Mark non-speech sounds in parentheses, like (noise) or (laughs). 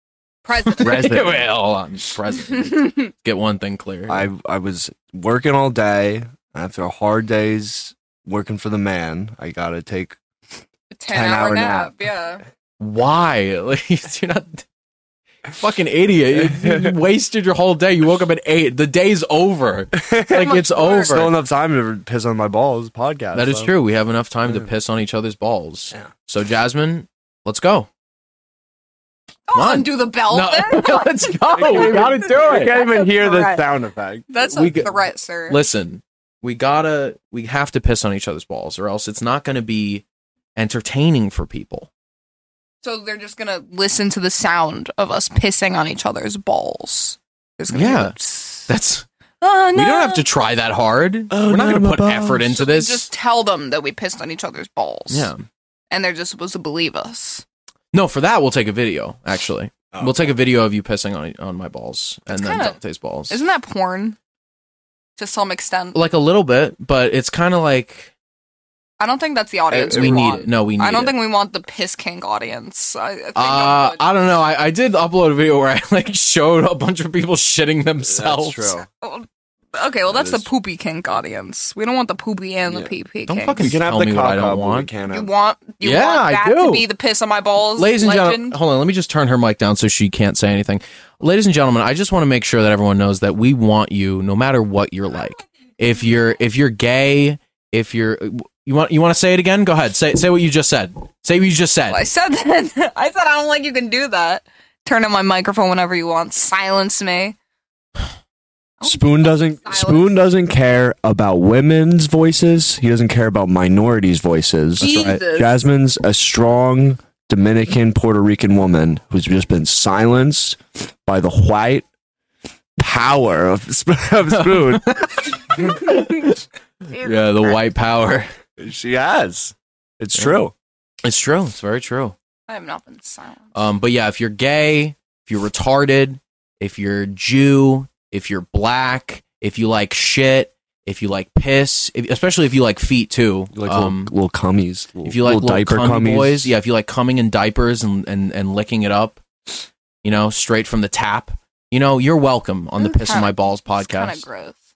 President. (laughs) (laughs) President. Wait, hold on. President. Get one thing clear. I I was working all day after a hard day's working for the man. I gotta take. Ten hour hour nap. nap. Yeah. Why? (laughs) Like, you're not fucking idiot. You, you wasted your whole day. You woke up at eight. The day's over. Like much it's work. Still over. enough time to piss on my balls. Podcast. That is so- true. We have enough time to Yeah. piss on each other's balls. Yeah. So Jasmine, let's go. Come on. on, do the bell No, (laughs) thing. let's go. We gotta do I it. can't even hear the Correct. sound effect. That's We a get- threat, sir. Listen, we gotta. We have to piss on each other's balls, or else it's not going to be entertaining for people. So they're just gonna listen to the sound of us pissing on each other's balls. There's gonna Yeah. Be like, "Tss." (laughs) That's oh, we no. don't have to try that hard. Oh, We're not no, going to my put balls. effort into So this. Just tell them that we pissed on each other's balls. yeah. and they're just supposed to believe us. No, for that we'll take a video. Actually, Oh. we'll take a video of you pissing on on my balls and then kinda- Dante's balls. Isn't that porn? To some extent, like a little bit, but it's kind of like I don't think that's the audience we, we, need want. it. No, we need I don't it. think we want the piss kink audience. I, I think I'm Uh, good. I don't know. I, I did upload a video where I like showed a bunch of people shitting That's themselves. true. Oh, okay, well That that's the is- poopy kink audience. We don't want the poopy and the Yeah. pee pee. Don't kinks. fucking We can have Tell me the what cock I don't up, but we want. can't You have- want you Yeah, I want that to do. be the piss on my balls, Ladies and legend? gentlemen, hold on. Let me just turn her mic down so she can't say anything. Ladies and gentlemen, I just want to make sure that everyone knows that we want you, no matter what you're like. If you're if you're gay, if you're you want you want to say it again, go ahead. Say say what you just said. Say what you just said. (laughs) Well, I said that. I said I don't like you can do that. Turn on my microphone whenever you want. Silence me. Oh, Spoon doesn't Silence. Spoon doesn't care about women's voices. He doesn't care about minorities' voices. That's right. Jesus. Jasmine's a strong Dominican Puerto Rican woman who's just been silenced by the white power of, (laughs) Sp- of Spoon. Yeah, the white power. (laughs) she has. It's true. It's true. It's very true. I have not been silent. Um, but yeah, if you're gay, if you're retarded, if you're Jew, if you're black, if you like shit, if you like piss, if, especially if you like feet too. You Like um, little, little cummies. Little, if you like little, diaper cum cummies. boys, yeah, if you like coming in diapers and, and, and licking it up, you know, straight from the tap, you know, you're welcome on the It's Piss in kinda- My Balls Kind of podcast. gross.